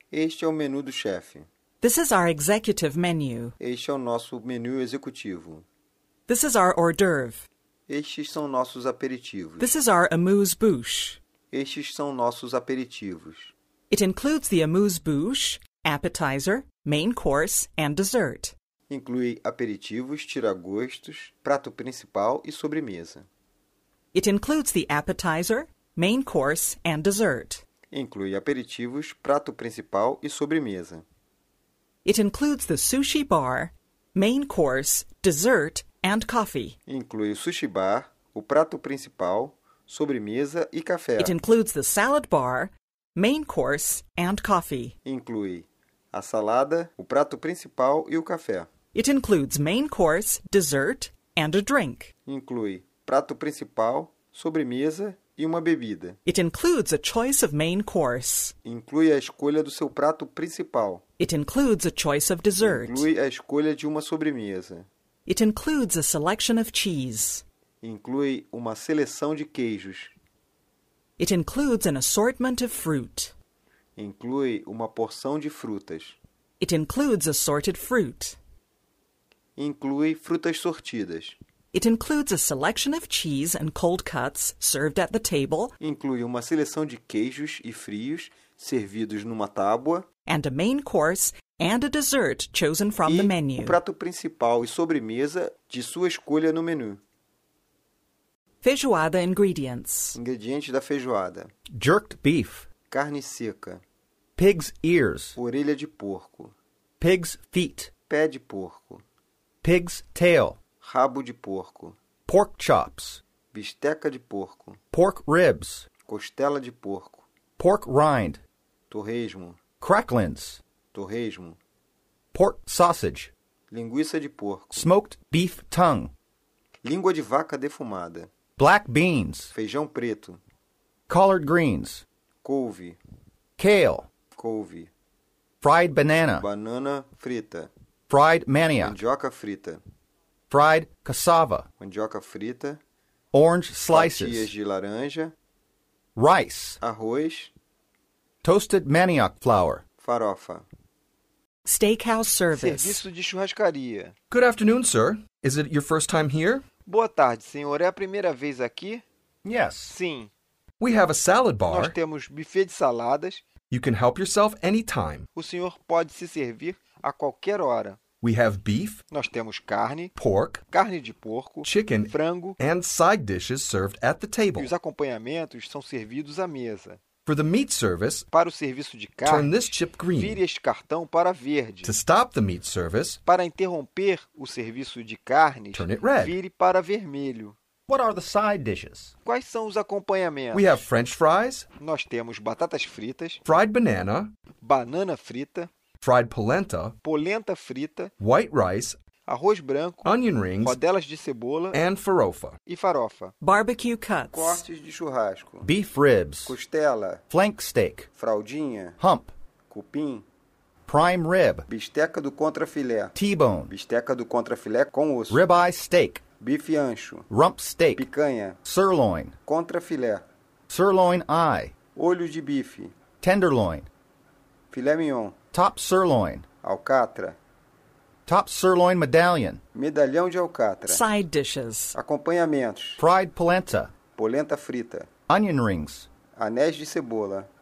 Este é o menu do chefe. This is our executive menu. Este é o nosso menu executivo. This is our hors d'oeuvre. Estes são nossos aperitivos. This is our amuse-bouche. Estes são nossos aperitivos. It includes the amuse-bouche, appetizer, main course, and dessert. Inclui aperitivos, tiragostos, prato principal e sobremesa. It includes the appetizer, main course, and dessert. Inclui aperitivos, prato principal e sobremesa. It includes the sushi bar, main course, dessert, and coffee. Inclui o sushi bar, o prato principal, sobremesa e café. It includes the salad bar, main course, and coffee. Inclui a salada, o prato principal e o café. It includes main course, dessert, and a drink. Inclui prato principal, sobremesa e uma bebida. It includes a choice of main course. Inclui a escolha do seu prato principal. It includes a choice of dessert. Inclui a escolha de uma sobremesa. It includes a selection of cheese. Inclui uma seleção de queijos. It includes an assortment of fruit. Inclui uma porção de frutas. It includes assorted fruit. Inclui frutas sortidas. It includes a selection of cheese and cold cuts served at the table Inclui uma seleção de queijos e frios servidos numa tábua and a main course and a dessert chosen from e the menu. o prato principal e sobremesa de sua escolha no menu. Feijoada ingredients Ingredientes da feijoada: jerked beef, carne seca, pig's ears, orelha de porco, pig's feet, pé de porco, pig's tail, rabo de porco, pork chops, bisteca de porco, pork ribs, costela de porco, pork rind, torresmo, cracklins, torresmo, pork sausage, linguiça de porco, smoked beef tongue, língua de vaca defumada, black beans, feijão preto, collard greens, couve, kale, couve, fried banana, banana frita, fried manioc, mandioca frita, fried cassava, mandioca frita, orange fatias slices, de laranja, rice, arroz, toasted manioc flour. farofa. Steakhouse service Serviço de churrascaria. Good afternoon, sir. Is it your first time here? Boa tarde, senhor. É a primeira vez aqui? Yes. Sim. We have a salad Nós bar. temos buffet de saladas. You can help yourself anytime. O senhor pode se servir a qualquer hora. We have beef, Nós temos carne, pork, carne de porco, chicken, frango and side dishes served at the e table. os acompanhamentos são servidos à mesa. For the meat service, Para o serviço de turn carne, this chip vire green. este cartão para verde. To stop the meat service, Para interromper o serviço de carnes, Turn it red. vire para vermelho. What are the side dishes? Quais são os acompanhamentos? we have french fries, Nós temos batatas fritas, fried banana, banana frita, fried polenta, polenta frita, white rice, arroz branco, onion rings, rodelas de cebola and farofa. e farofa. Barbecue cuts Cortes de churrasco, Beef ribs, costela, flank steak, fraldinha, hump, cupim, prime rib, bisteca do contrafilé, T-bone, bisteca do contrafilé com osso, ribeye steak, bife ancho, rump steak, picanha, sirloin, contrafilé, sirloin eye, olho de bife, tenderloin, filé mignon, top sirloin, alcatra, top sirloin medallion, medalhão de alcatra, Side dishes acompanhamentos, fried polenta, polenta frita, onion rings, anéis de cebola,